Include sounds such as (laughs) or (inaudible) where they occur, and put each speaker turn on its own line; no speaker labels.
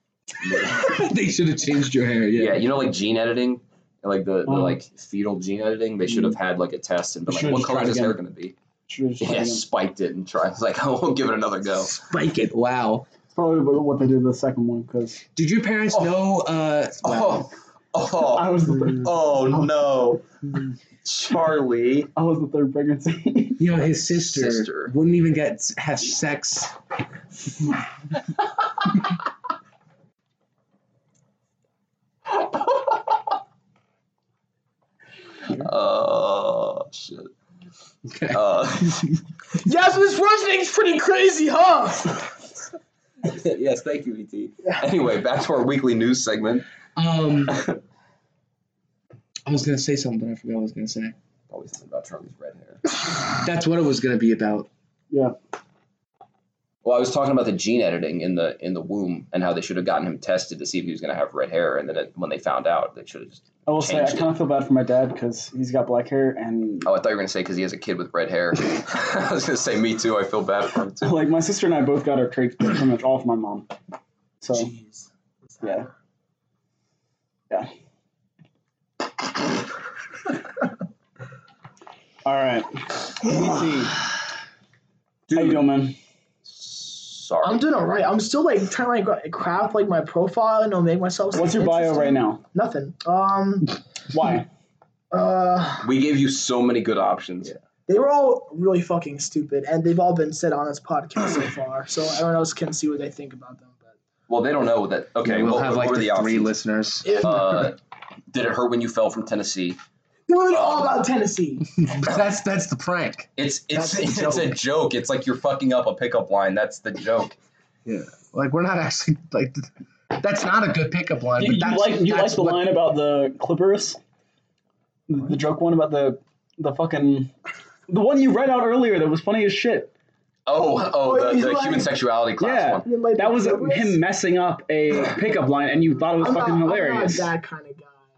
(laughs)
it.
they should have changed your hair.
Yeah, you know, like gene editing, like the, the
Oh.
like fetal gene editing. They should have had like a test and been
They
like,
should've
"What
just
color
tried
is his
again.
hair (laughs) going to be?"
Should've just-
Yeah, spiked it and tried. Like, (laughs) oh, I won't give it another go.
Spike it. Wow.
It's probably what they did to the second one because
Did your parents
Oh.
know? Uh, wow.
(laughs) Oh, oh,
I was the
Mm.
third.
oh no, Charlie.
I was the third pregnancy. (laughs)
You know, his sister,
Sister.
wouldn't even get have sex.
(laughs) Oh shit. Uh,
yeah, so this Russia thing's pretty crazy, huh?
(laughs) yes, thank you, VT. Anyway, back to our weekly news segment.
Um,
(laughs)
I was gonna say something, but I forgot what I was gonna say.
Always something about Charlie's red hair.
That's what it was gonna be about.
yeah.
Well, I was talking about the gene editing in the in the womb and how they should have gotten him tested to see if he was going to have red hair, and then it, when they found out, they should have just.
I will say I
Changed it.
kind of feel bad for my dad because he's got black hair and (laughs)
Oh, I thought you were going to say because he has a kid with red hair. (laughs) I was going to say me too. I feel bad for him too.
like my sister and I both got our traits pretty much all from my mom. So
Jeez.
yeah, yeah. all right. VT, how you doing, man?
Sorry.
I'm doing all right. I'm still like trying to like craft like my profile and I'll make myself.
What's your bio right now?
Nothing. Um.
Why?
Uh.
We gave you so many good options.
they were all really fucking stupid, and they've all been said on this
(clears throat)
podcast so far. So everyone else can see what they think about them. But
Well, they don't know that. Okay,
we'll
what-
have
what
like
were
the,
the,
three listeners.
options? Uh, did it hurt when you fell from Tennessee?
they're really all about Tennessee.
that's that's the prank.
It's
That's
it's
a
it's a joke. It's like you're fucking up a pickup line. That's the joke.
Like we're not actually like. That's not a good pickup line.
You,
but
you
that's,
like you like
that's
the
what-
line about the Clippers, the, the joke one about the the fucking the one you read out earlier that was funny as shit.
Oh oh,
Oh,
the,
he's
the
like-
human sexuality class
Yeah.
one.
You like
That was
the Clippers?
him messing up a pickup line, and you thought it was
I'm not,
fucking
I'm not
hilarious.
that kind of guy.